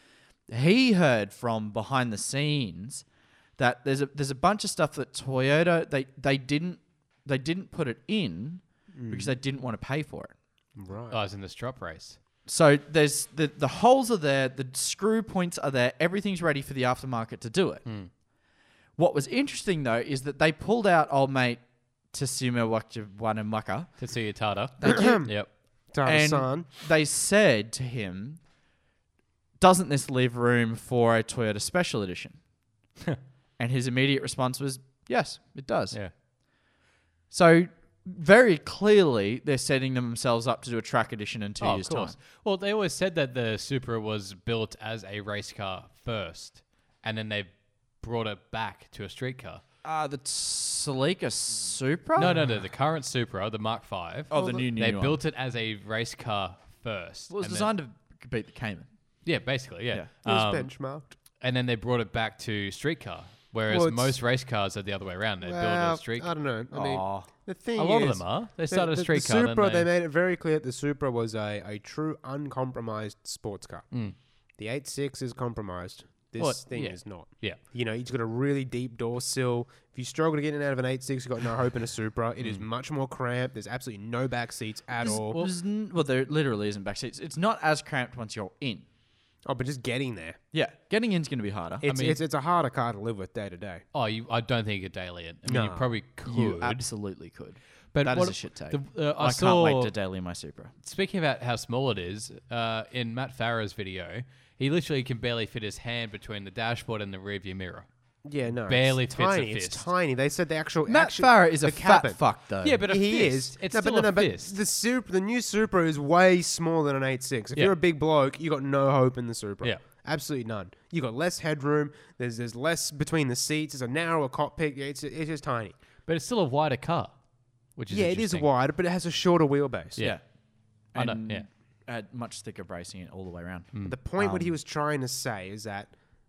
he heard from behind the scenes that there's a there's a bunch of stuff that Toyota they they didn't they didn't put it in Mm. because they didn't want to pay for it. Right. I was in the strop race. So there's the the holes are there, the screw points are there, everything's ready for the aftermarket to do it. Hmm. What was interesting though is that they pulled out old mate Tasuma Wakawanamaka Tetsuya Tada. Thank Yep. Tata San. and they said to him, "Doesn't this leave room for a Toyota Special Edition?" and his immediate response was, "Yes, it does." Yeah. So very clearly, they're setting themselves up to do a track edition in two Oh, years' of course. time. Well, they always said that the Supra was built as a race car first, and then they brought it back to a street car. Uh, the Celica Supra? No, no, no. The current Supra, the Mark Five. Oh, the new, new They one. built it as a race car first. It was and then- designed to beat the Cayman. yeah, basically, yeah. He was Um, benchmarked. and then they brought it back to street car, whereas Well, it's- most race cars are the other way around. They build Well, a street. Uh, I don't know. I mean, Aw. the thing A lot of is, them are. They the- started a the- street the car. then Supra, they they, made it very clear that the Supra was a, a true uncompromised sports car. The 8.6 is compromised. This Well, thing Mm. yeah. is not. Yeah. You know, it's got a really deep door sill. If you struggle to get in and out of an 8.6, you've got no hope in a Supra. It Mm. is much more cramped. There's absolutely no back seats at all. Well, well, there literally isn't back seats. It's not as cramped once you're in. oh, but just getting there. Yeah, getting in's going to be harder. It's, mean- it's, it's a harder car to live with day to day. Oh, you, I don't think you could daily it. I mean, you Nah. probably could. you absolutely could. But That is what- a shit take. the- uh, I, I, can't saw, wait to daily my Supra. Speaking about how small it is, uh, in Matt Farah's video, he literally can barely fit his hand between the dashboard and the rearview mirror. Yeah, no. Barely it's fits a tiny. It's fist. tiny. They said the actual Matt actu- Farah is a the fat cabin. fuck though. Yeah, but a he fist. is. It's no, still but, no, a no, fist. But the super, the new Supra is way smaller than an 86. If Yeah. you're a big bloke, you got no hope in the Supra. Yeah. absolutely none. You got less headroom. There's there's less between the seats. It's a narrower cockpit. It's it's just tiny. But it's still a wider car, which is yeah, it is interesting. wide, but it has a shorter wheelbase. Yeah, I know, And yeah. had much thicker bracing it all the way around. The point Um, what he was trying to say is that